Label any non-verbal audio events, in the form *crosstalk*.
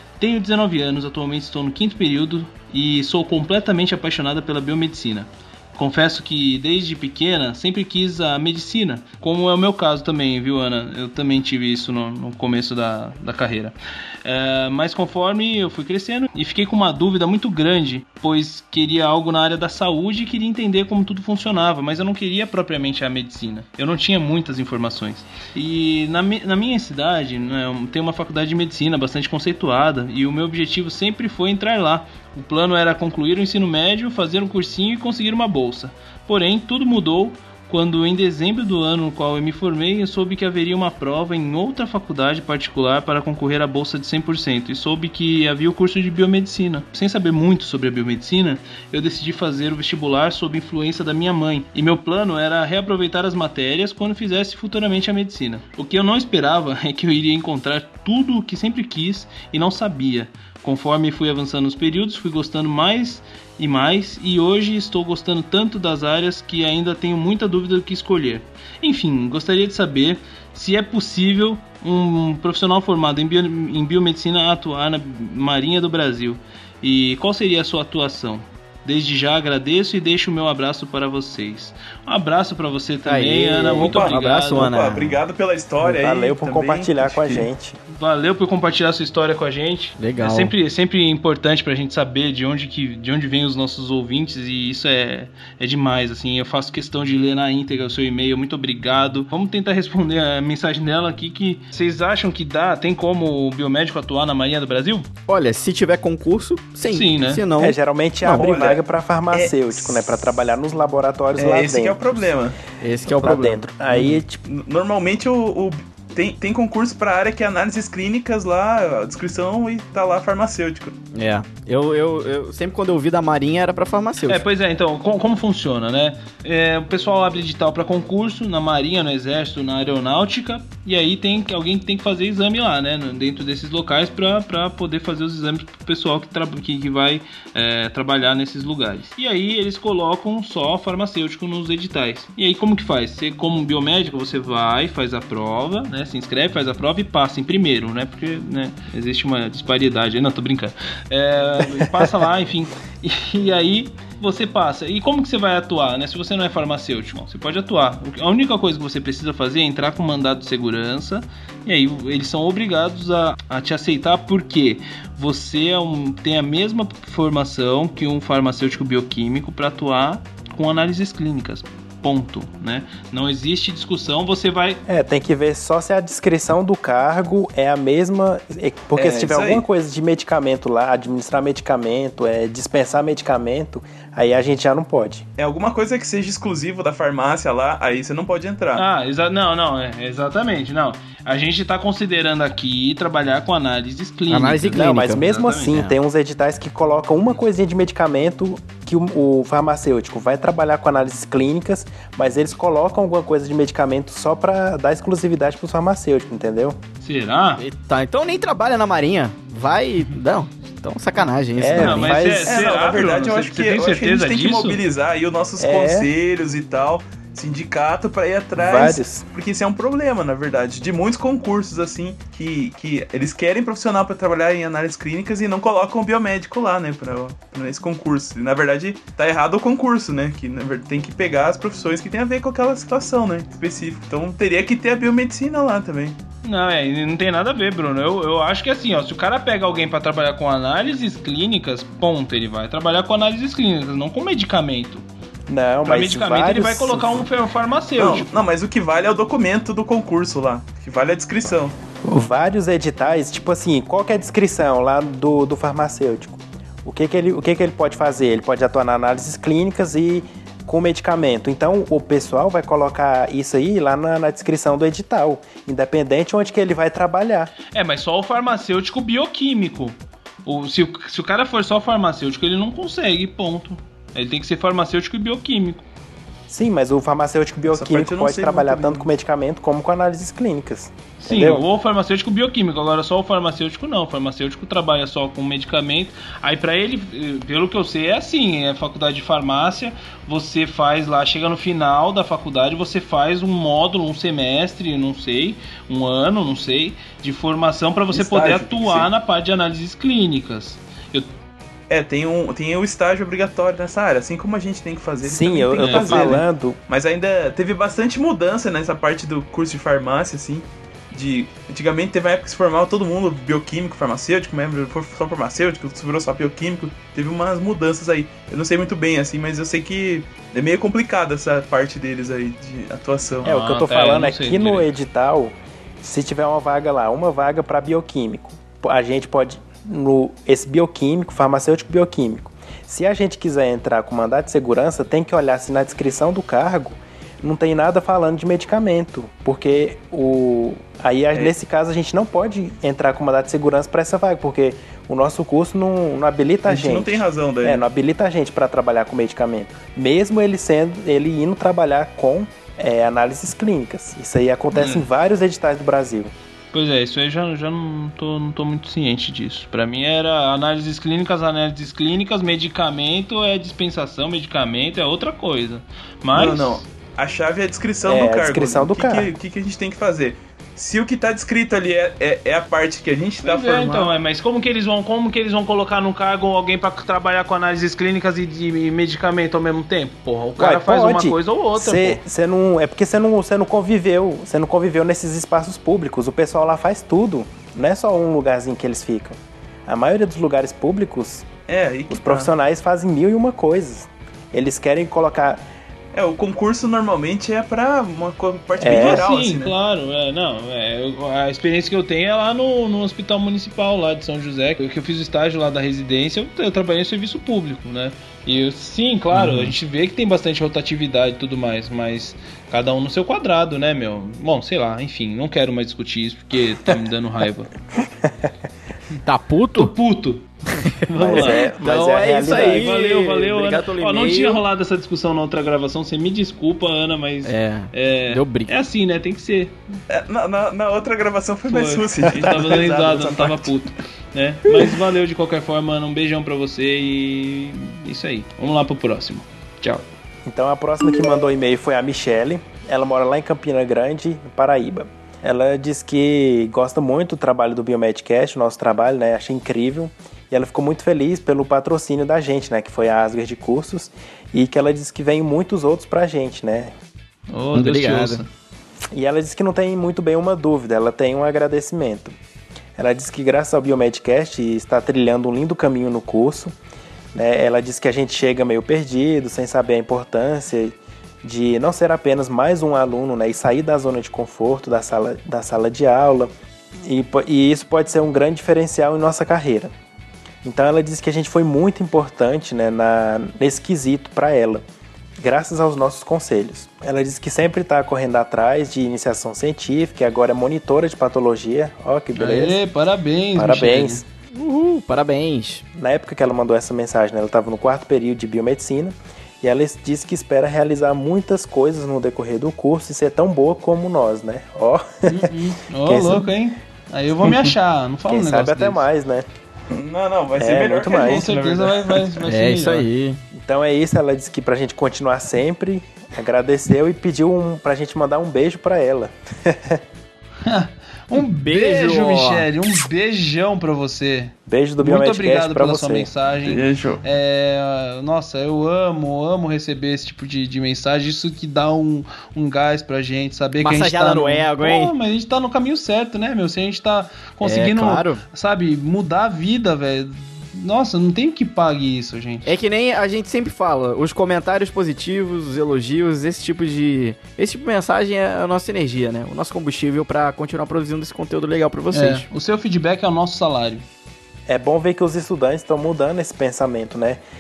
Tenho 19 anos, atualmente estou no quinto período e sou completamente apaixonada pela biomedicina. Confesso que desde pequena sempre quis a medicina, como é o meu caso também, viu, Ana? Eu também tive isso no, no começo da, da carreira. É, mas conforme eu fui crescendo e fiquei com uma dúvida muito grande, pois queria algo na área da saúde e queria entender como tudo funcionava, mas eu não queria propriamente a medicina. Eu não tinha muitas informações. E na, na minha cidade né, tem uma faculdade de medicina bastante conceituada e o meu objetivo sempre foi entrar lá. O plano era concluir o ensino médio, fazer um cursinho e conseguir uma bolsa. Porém, tudo mudou quando em dezembro do ano no qual eu me formei, eu soube que haveria uma prova em outra faculdade particular para concorrer à bolsa de 100% e soube que havia o curso de biomedicina. Sem saber muito sobre a biomedicina, eu decidi fazer o vestibular sob influência da minha mãe, e meu plano era reaproveitar as matérias quando fizesse futuramente a medicina. O que eu não esperava *laughs* é que eu iria encontrar tudo o que sempre quis e não sabia. Conforme fui avançando nos períodos, fui gostando mais e mais, e hoje estou gostando tanto das áreas que ainda tenho muita dúvida do que escolher. Enfim, gostaria de saber se é possível um profissional formado em, bio- em biomedicina atuar na Marinha do Brasil e qual seria a sua atuação. Desde já agradeço e deixo o meu abraço para vocês. Um abraço para você também, Aê. Ana. Muito Opa, obrigado. abraço, Ana. Opa, obrigado pela história aí. Valeu por também. compartilhar com a *laughs* gente. Valeu por compartilhar sua história com a gente. Legal. É sempre, sempre importante pra gente saber de onde que de onde vêm os nossos ouvintes e isso é, é demais, assim. Eu faço questão de ler na íntegra o seu e-mail. Muito obrigado. Vamos tentar responder a mensagem dela aqui que vocês acham que dá, tem como o biomédico atuar na Marinha do Brasil? Olha, se tiver concurso, sim. Sim, né? Se não, É, geralmente Não, abre olha, pra farmacêutico, né? Pra trabalhar nos laboratórios lá É, esse que é o dentro. problema. esse que é o lá problema. dentro. Aí, tipo, N- Normalmente o, o- tem, tem concurso pra área que é análises clínicas lá, a descrição e tá lá farmacêutico. É. Eu, eu, eu sempre quando eu ouvi da Marinha era pra farmacêutico. É, pois é, então, com- como, funciona, né? É, o pessoal abre edital para concurso na Marinha, no Exército, na Aeronáutica, e aí tem alguém que tem que fazer exame lá, né? Dentro desses locais para poder fazer os exames pro pessoal que, tra- que, que vai é, trabalhar nesses lugares. E aí eles colocam só farmacêutico nos editais. E aí como que faz? Você, como biomédico, você vai, faz a prova, né? Se inscreve, faz a prova e passa em primeiro, né? Porque né, existe uma disparidade. Não, tô brincando. É, passa lá, *laughs* enfim. E aí você passa. E como que você vai atuar, né? Se você não é farmacêutico, você pode atuar. A única coisa que você precisa fazer é entrar com mandado de segurança. E aí eles são obrigados a, a te aceitar porque você é um, tem a mesma formação que um farmacêutico bioquímico para atuar com análises clínicas ponto, né? Não existe discussão, você vai... É, tem que ver só se a descrição do cargo é a mesma, é, porque É, se tiver alguma coisa de medicamento lá, administrar medicamento, é, dispensar medicamento, aí a gente já não pode. É alguma coisa que seja exclusivo da farmácia lá, aí você não pode entrar. Ah, exa não, não, é, exatamente, não. A gente está considerando aqui trabalhar com análises clínicas. Análise Não, mas Clínica, mesmo exatamente, assim, é. tem uns editais que colocam uma coisinha de medicamento que o, o farmacêutico vai trabalhar com análises clínicas, mas eles colocam alguma coisa de medicamento só pra dar exclusividade pro farmacêutico, entendeu? Será? Tá, então nem trabalha na Marinha. Vai. Não, então sacanagem isso. É, né? não, mas faz- é, É, não, na verdade eu acho que, eu acho que a gente tem que mobilizar aí os nossos É. conselhos e tal, sindicato, pra ir atrás. Vários. Porque isso é um problema, na verdade, de muitos concursos, assim, que, que eles querem profissional pra trabalhar em análises clínicas e não colocam o biomédico lá, né, pra, pra esse concurso. E, na verdade, tá errado o concurso, né, que na verdade, tem que pegar as profissões que tem a ver com aquela situação, né, específica. Então teria que ter a biomedicina lá também. Não, é, e não tem nada a ver, Bruno. Eu, eu acho que assim, ó, se o cara pega alguém pra trabalhar com análises clínicas, ponto, ele vai trabalhar com análises clínicas, não com medicamento. Não, Pra mas medicamento ele vários- vai colocar um *laughs* fa- Não, farmacêutico. não, mas o que vale é o documento do concurso lá, o que vale é a descrição. vários editais, tipo assim, qual que é a descrição lá do, do farmacêutico? O que que, ele, o que que ele pode fazer? Ele pode atuar na análises clínicas e com medicamento. Então, o pessoal vai colocar isso aí lá na, na descrição do edital, independente onde que ele vai trabalhar. É, mas só o farmacêutico bioquímico. O, se, o, se o cara for só farmacêutico, ele não consegue, ponto. Ele tem que ser farmacêutico e bioquímico. Sim, mas o farmacêutico bioquímico pode trabalhar tanto com medicamento como com análises clínicas. Sim, Entendeu? ou farmacêutico bioquímico. Agora só o farmacêutico não. O farmacêutico trabalha só com medicamento. Aí pra ele, pelo que eu sei, é assim: é faculdade de farmácia. Você faz lá, chega no final da faculdade, você faz um módulo, um semestre, não sei, um ano, não sei, de formação pra você Estágio, poder atuar na parte de análises clínicas. Eu, É, tem um, tem o estágio obrigatório nessa área, assim como a gente tem que fazer. Sim, eu, eu que tô fazer, né? falando. Mas ainda teve bastante mudança nessa parte do curso de farmácia, assim. De, antigamente teve uma época que se formava todo mundo bioquímico, farmacêutico, lembra? Foi só farmacêutico, virou só bioquímico. Teve umas mudanças aí. Eu não sei muito bem, assim, mas eu sei que é meio complicado essa parte deles aí de atuação. É, o que eu tô Ah, tá, eu falando não é que no edital, se tiver uma vaga lá, uma vaga para bioquímico, a gente pode no esse bioquímico, farmacêutico bioquímico. Se a gente quiser entrar com mandado de segurança, tem que olhar se na descrição do cargo não tem nada falando de medicamento, porque o aí a- É. nesse caso a gente não pode entrar com mandado de segurança para essa vaga, porque o nosso curso não, não habilita a a gente. gente não tem razão daí. É, não habilita a gente para trabalhar com medicamento. Mesmo ele sendo, ele indo trabalhar com é, análises clínicas. Isso aí acontece Hum. em vários editais do Brasil. Pois é, isso aí já, já não, tô, não tô muito ciente disso. Pra mim era análises clínicas, análises clínicas, medicamento é dispensação, medicamento é outra coisa. Mas. Não, não. A chave é a descrição É, do a cargo. descrição O do que cargo. Que, o que, que a gente tem que fazer? Se o que tá descrito ali é, é, é a parte que a gente tá Pois é, então, é, mas como que eles vão, como que eles vão colocar no cargo alguém pra trabalhar com análises clínicas e de medicamento ao mesmo tempo? Porra, o cara Ué, faz pode. uma coisa ou outra, Cê- pô. cê não, é porque você não, você não conviveu, você não conviveu nesses espaços públicos. O pessoal lá faz tudo. Não é só um lugarzinho que eles ficam. A maioria dos lugares públicos, É, os tá. profissionais fazem mil e uma coisas. Eles querem colocar. É, o concurso normalmente é pra uma parte É. bem Ah, geral, sim, assim, né? claro, é, não, é, eu- a experiência que eu tenho é lá no, no hospital municipal lá de São José, que eu fiz o estágio lá da residência, eu, eu trabalhei em serviço público, né? E eu- sim, claro, Uhum. a gente vê que tem bastante rotatividade e tudo mais, mas cada um no seu quadrado, né, meu? Bom, sei lá, enfim, não quero mais discutir isso porque tá me dando raiva. *laughs* Tá Tô puto? *laughs* Vamos Mas lá. é, mas Então é é isso aí. Valeu, valeu, Obrigado Ana. Ó, não tinha rolado essa discussão na outra gravação, você me desculpa, Ana, mas. É, É, deu briga. é assim, né? Tem que ser. É, na, na- na outra gravação foi, mais Foi. sucio. A gente tava dando risada, não tava puto. Né? Mas valeu de qualquer forma, Ana. Um beijão pra você e. Isso aí. Vamos lá pro próximo. Tchau. Então a próxima que mandou e-mail foi a Michele. Ela mora lá em Campina Grande, Paraíba. Ela diz que gosta muito do trabalho do Biomedcast, o nosso trabalho, né? Acha incrível. E ela ficou muito feliz pelo patrocínio da gente, né? Que foi a Asgard de Cursos. E que ela disse que vem muitos outros pra gente, né? Obrigado. ouça. E ela disse que não tem muito bem uma dúvida, ela tem um agradecimento. Ela disse que graças ao Biomedcast está trilhando um lindo caminho no curso. né? Ela disse que a gente chega meio perdido, sem saber a importância de não ser apenas mais um aluno né? e sair da zona de conforto da sala, da sala de aula. E, e isso pode ser um grande diferencial em nossa carreira. Então ela disse que a gente foi muito importante né, na, nesse quesito para ela, graças aos nossos conselhos. Ela disse que sempre está correndo atrás de iniciação científica e agora é monitora de patologia. Ó, que beleza. Aê, parabéns, Parabéns. Uhul, parabéns. Na época que ela mandou essa mensagem, né, ela estava no quarto período de biomedicina e ela disse que espera realizar muitas coisas no decorrer do curso e ser tão boa como nós, né? Ó, *laughs* Ô, Quem louco, hein? Aí eu vou me achar, não fala quem um sabe negócio até desse. mais, né? Não, não, vai ser É, melhor muito mais. Com certeza vai, vai, vai ser É isso melhor. aí. Então é isso, ela disse que pra gente continuar sempre, agradeceu e pediu um, pra gente mandar um beijo pra ela. *laughs* Um *laughs* beijo, Beijo. Michele. Um beijão pra você. Beijo do Muito obrigado pra pela você. sua mensagem. Beijo. É, nossa, eu amo, amo receber esse tipo de, de mensagem. Isso que dá um, um gás pra gente, saber que a gente Massageada tá no ego, hein? Pô, mas a gente tá no caminho certo, né, meu? Se a gente tá conseguindo, É, claro. sabe, mudar a vida, velho. Nossa, não tem que pague isso, gente. É que nem a gente sempre fala, os comentários positivos, os elogios, esse tipo de. Esse tipo de mensagem é a nossa energia, né? O nosso combustível pra continuar produzindo esse conteúdo legal pra vocês. É, o seu feedback é o nosso salário. É bom ver que os estudantes estão mudando esse pensamento, né?